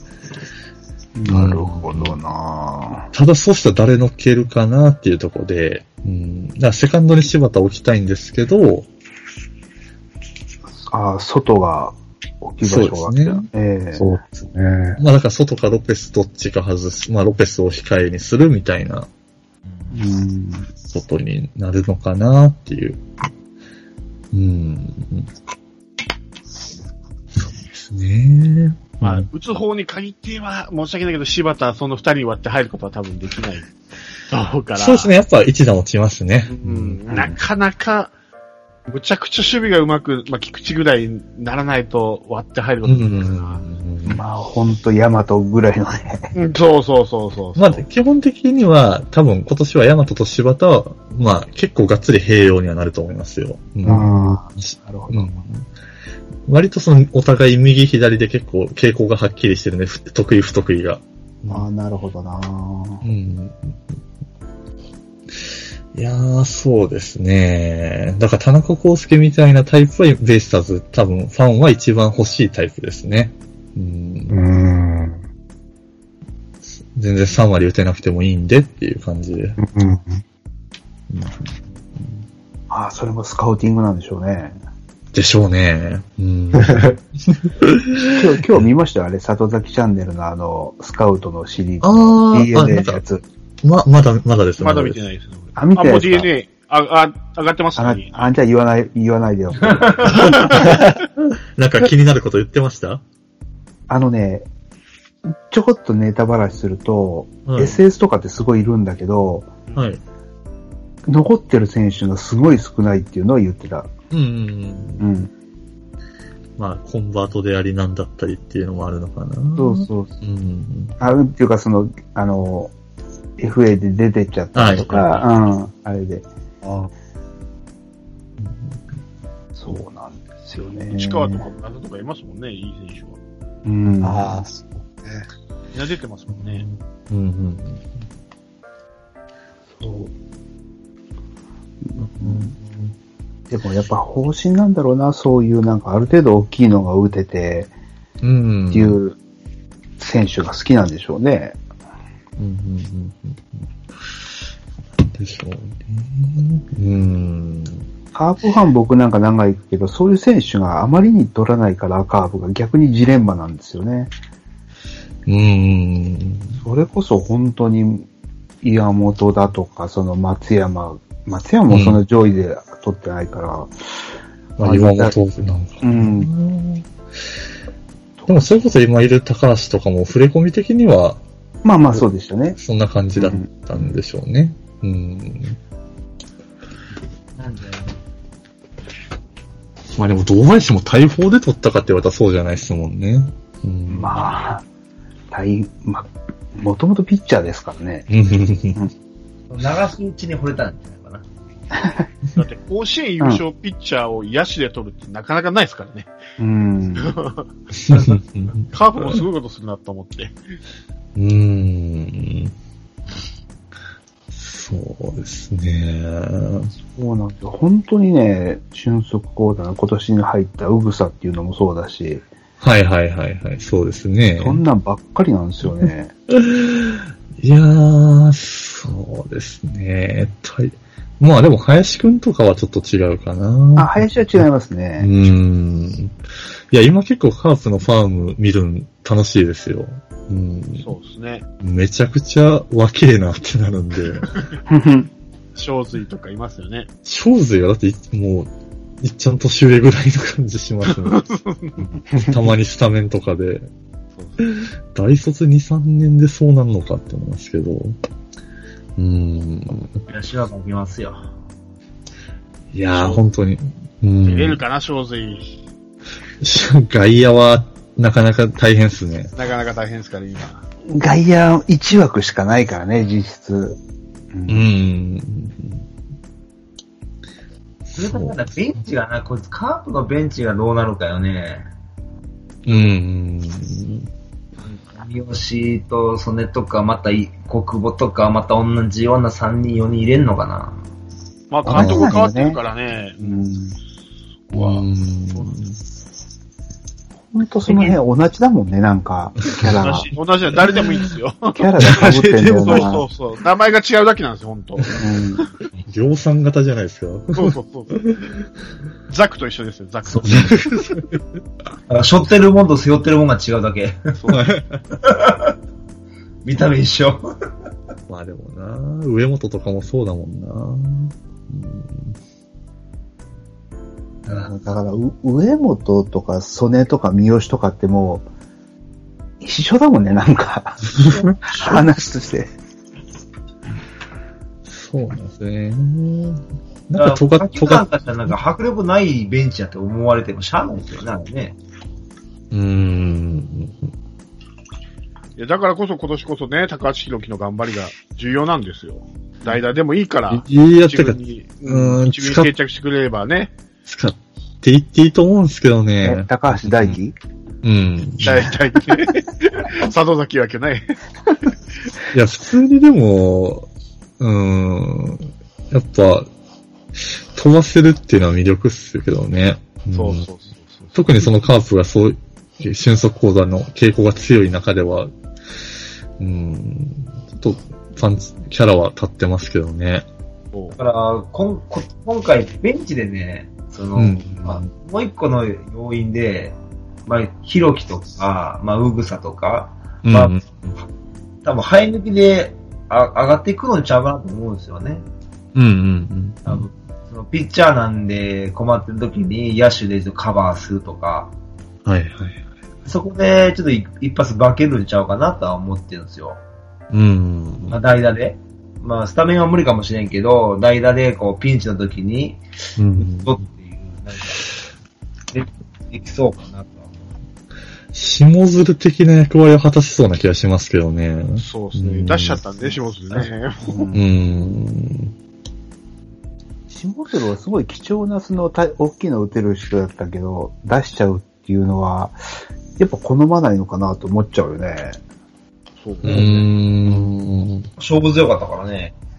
なるほどなただそうしたら誰乗っけるかなっていうところで、うん。だからセカンドに柴田を置きたいんですけど、ああ、外が、置き場所があってそうええそうですね。まあだから外かロペスどっちか外す、まあロペスを控えにするみたいなうんことになるのかなっていう。うん。そうですね。まあ、打つ方に限っては、申し訳ないけど、柴田、その二人に割って入ることは多分できない。そうから。そうですね。やっぱ一段落ちますね。うん。なかなか、むちゃくちゃ守備がうまく、まあ、菊池ぐらいにならないと割って入るこうとん。にうなんるうかんまあ、ほんと、ヤマトぐらいのね。ら。うん、そうそうそうそう。まあ基本的には多分今年はヤマトと柴田は、まあ結構がっつり併用にはなると思いますよ。うんああ、なるほうど。ん割とそのお互い右左で結構傾向がはっきりしてるね。ふ得意不得意が。ああ、なるほどなうんいやー、そうですね。だから田中康介みたいなタイプはベイスターズ多分ファンは一番欲しいタイプですね。うんう、ん。うん。全然3割打てなくてもいいんでっていう感じで。ああ、それもスカウティングなんでしょうね。でしょうね。うん、今日、今日見ましたよ、あれ、里崎チャンネルのあの、スカウトのシリーズ。あー DNA あのなんかやつ。ま、まだ、まだですまだ見てい。ないですね。俺あ見てないあ、もうですか DNA、あ、あ、上がってますあね。あ、じゃあ言わない、言わな いでよ。なんか気になること言ってましたあのね、ちょこっとネタばらしすると、はい SS とかってすごいいるんだけど、はい。残ってる選手がすごい少ないっていうのは言ってた。うんうんうん。うん。まあ、コンバートでありなんだったりっていうのもあるのかな。そうそう。うんうん。あるっていうか、その、あの、FA で出てっちゃったりとか、うん、あれで。あそうなんですよね。市川とか、あのとかいますもんね、いい選手は。うん。ああ、みんな出てますもんね。うんうん。でもやっぱ方針なんだろうな、そういうなんかある程度大きいのが打ててうん。っていう選手が好きなんでしょうね。うんうんうんうん。でしょうね。うん。カーブファン僕なんか長いけど、そういう選手があまりに取らないからカーブが逆にジレンマなんですよね。うん。それこそ本当に岩本だとか、その松山、松山もその上位で取ってないから、まあ、岩本なんか。うん。でも、それこそ今いる高橋とかも、触れ込み的には、まあまあそうでしたね。そんな感じだったんでしょうね。うん。なんだよ。まあでも、堂林も大砲で取ったかって言われたらそうじゃないですもんね。うん。あ。まあ、大、まあ、もともとピッチャーですからね。流すうちに惚れたんじゃないかだな。って、甲子園優勝ピッチャーを野手で取るってなかなかないですからね。うん。カープもすごいことするなと思って。 うーんそうですね。そうなんですよ。本当にね、俊足コーダー、今年に入ったウグサっていうのもそうだし、はいはいはいはい、そうですね。そんなんばっかりなんですよね。いやー、そうですね。大まあでも、林くんとかはちょっと違うかな。あ、林は違いますうね。ーん。いや、今結構カープのファーム見るん楽しいですよ。うん。そうですね。めちゃくちゃ若えなってなるんで。小水とかいますよね。小勢がだってい、もう、いっちゃん年上ぐらいの感じしますね。たまにスタメンとかで。そう大卒2、3年でそうなんのかって思いますけど。うーん。私は負けますよ。いやー、本当に。うん。出れるかな、小水。外野は、なかなか大変っすね。なかなか大変ですから、今。外野1枠しかないからね、実質。うんうん。それからまだベンチがな、こいつカープのベンチがどうなるかよね。うん。三好と曽根とか、またい小久保とか、また同じような3人、4人入れんのかな。まあ、あ監督変わってるからね。うんうん。ほんとその辺同じだもんね、なん か、キャラ同が。じ、同じな誰でもいいん ですよ。キャラが被ってんだ そような。そうそう。名前が違うだけなんですよ、本当。うん量産型じゃないですか。そうそうそう。ザクと一緒ですよ、ザクと。あ背負ってるもんと背負ってるもんが違うだけ。 はい見た目一緒。まあでもな、上本とかもそうだもんな。うんだから、う上本とか曽根とか三好とかってもう、一緒だもんね、なんか。話として。そうなんですね。なんか、とが、となんが、かなんか迫力ないベンチやって思われてもしゃあないですよね、あれね。うん。いや、だからこそ今年こそね、高橋宏樹の頑張りが重要なんですよ。代打でもいいから、いや、一てか軍、に、うーん一軍に定着してくれればね、使っていっていいと思うんですけどえね。高橋大輝うん。大 体ね、佐藤崎わけない。いや、普通にでも、うーん、やっぱ、飛ばせるっていうのは魅力っすけどね。んそうそうそうそう。特にそのカープがそう、俊足講座の傾向が強い中では、うーん、ちょっと、パンチ、キャラは立ってますけどね。そうだから、こんこ今回、ベンチでね、その、うんまあ、もう一個の要因で、まあ、ひろきとか、まあ、うぐさとか、うん。まあ多分生え抜きであ上がっていくのにちゃうかなと思うんですよね。うんうん多分、そのピッチャーなんで困ってる時に野手でちょっとカバーするとか、うん。はいはい。そこでちょっと一一発化けるんちゃうかなとは思ってるんですよ。うんまあ、。代打で。まあ、スタメンは無理かもしれんけど、代打でこうピンチの時に、うんどっていう、なんか、でできそうかなとは思下鶴的な役割を果たしそうな気がしますけどね。そうでうすね。ん出しちゃったんで、下津ね。うーん。下鶴はすごい貴重なその大大きいの打てる人だったけど、出しちゃうっていうのは、やっぱ好まないのかなと思っちゃうよね。そううーん。う。勝負強かったからね。